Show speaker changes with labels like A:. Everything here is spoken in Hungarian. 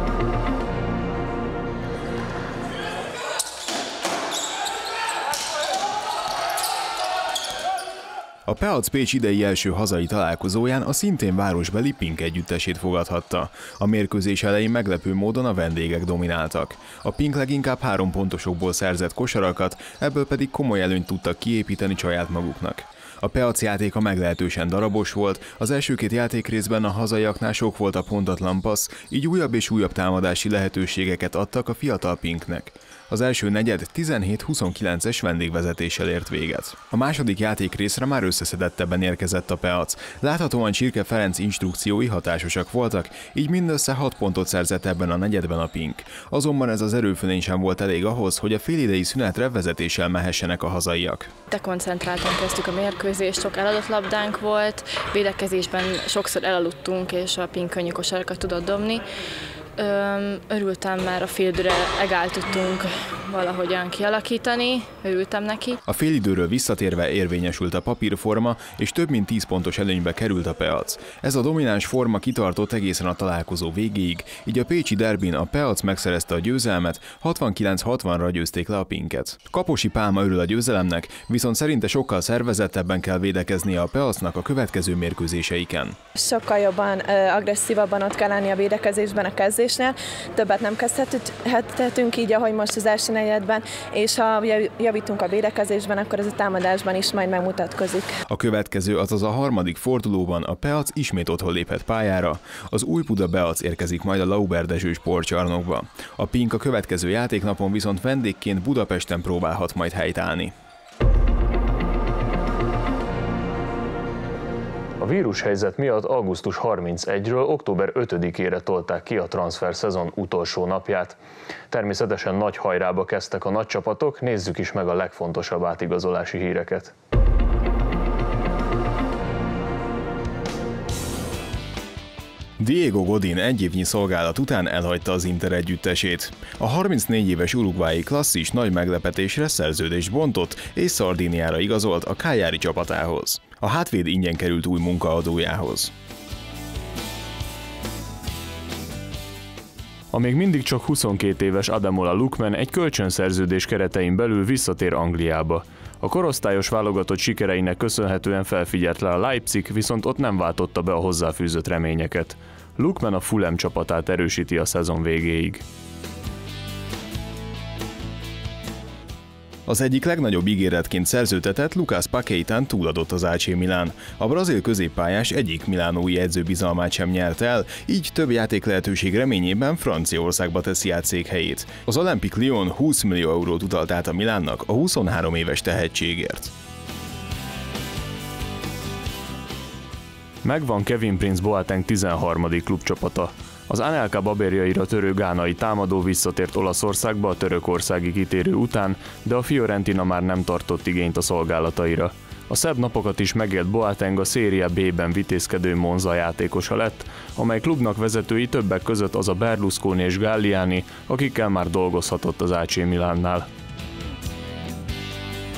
A: A Peac Pécs idei első hazai találkozóján a szintén városbeli Pink együttesét fogadhatta. A mérkőzés elején meglepő módon a vendégek domináltak. A Pink leginkább három pontosokból szerzett kosarakat, ebből pedig komoly előnyt tudtak kiépíteni saját maguknak. A Peac játéka meglehetősen darabos volt, az első két játékrészben a hazaiaknál sok volt a pontatlan passz, így újabb és újabb támadási lehetőségeket adtak a fiatal Pinknek. Az első negyed 17-29-es vendégvezetéssel ért véget. A második játék részre már összeszedettebben érkezett a Peac. Láthatóan Csirke Ferenc instrukciói hatásosak voltak, így mindössze 6 pontot szerzett ebben a negyedben a Pink. Azonban ez az erőfölény sem volt elég ahhoz, hogy a félidei szünetre vezetéssel mehessenek a hazaiak.
B: De koncentráltan kezdtük a mérkőzést, sok eladott labdánk volt, védekezésben sokszor elaludtunk, és a Pink könnyű kosarakat tudott dobni. Örültem már a félidőre egál tudtunk valahogyan kialakítani, örültem neki.
A: A félidőről visszatérve érvényesült a papírforma, és több mint 10 pontos előnybe került a Peac. Ez a domináns forma kitartott egészen a találkozó végéig, így a Pécsi derbin a Peac megszerezte a győzelmet, 69-60-ra győzték le a Pinket. Kaposi Pálma örül a győzelemnek, viszont szerinte sokkal szervezettebben kell védekeznie a Peacnak a következő mérkőzéseiken.
C: Sokkal jobban, agresszívabban ott kell lenni a védekezésben a kezdésnél, többet nem kezdhetünk így, ahogy most az első negyedben, és ha javítunk a védekezésben, akkor ez a támadásban is majd megmutatkozik.
A: A következő, azaz a harmadik fordulóban a Peac ismét otthon léphet pályára. Az új Buda Beac érkezik majd a Lauber Dezső sportcsarnokba. A Pink a következő játéknapon viszont vendégként Budapesten próbálhat majd helytállni.
D: Vírushelyzet miatt augusztus 31-ről október 5-ére tolták ki a transfer szezon utolsó napját. Természetesen nagy hajrába kezdtek a nagy csapatok, nézzük is meg a legfontosabb átigazolási híreket.
A: Diego Godin egy évnyi szolgálat után elhagyta az Inter együttesét. A 34 éves urugvái klasszis nagy meglepetésre szerződést bontott és Szardiniára igazolt a Kájári csapatához. A hátvéd ingyen került új munkaadójához.
D: A még mindig csak 22 éves Ademola Lukman egy kölcsönszerződés keretein belül visszatér Angliába. A korosztályos válogatott sikereinek köszönhetően felfigyelt le a Leipzig, viszont ott nem váltotta be a hozzáfűzött reményeket. Lukman a Fulham csapatát erősíti a szezon végéig.
A: Az egyik legnagyobb ígéretként szerződtetett Lucas Paquetán túladott az AC Milán. A brazil középpályás egyik milánói edző bizalmát sem nyert el, így több játék lehetőség reményében Franciaországba teszi át székhelyét. Az Olympique Lyon 20 millió eurót utalt át a Milánnak a 23 éves tehetségért.
D: Megvan Kevin Prince Boateng 13. klubcsapata. Az Anelka babérjaira törő gánai támadó visszatért Olaszországba a törökországi kitérő után, de a Fiorentina már nem tartott igényt a szolgálataira. A szebb napokat is megélt Boateng a Széria B-ben vitézkedő Monza játékosa lett, amely klubnak vezetői többek között az a Berlusconi és Galliani, akikkel már dolgozhatott az AC Milánnál.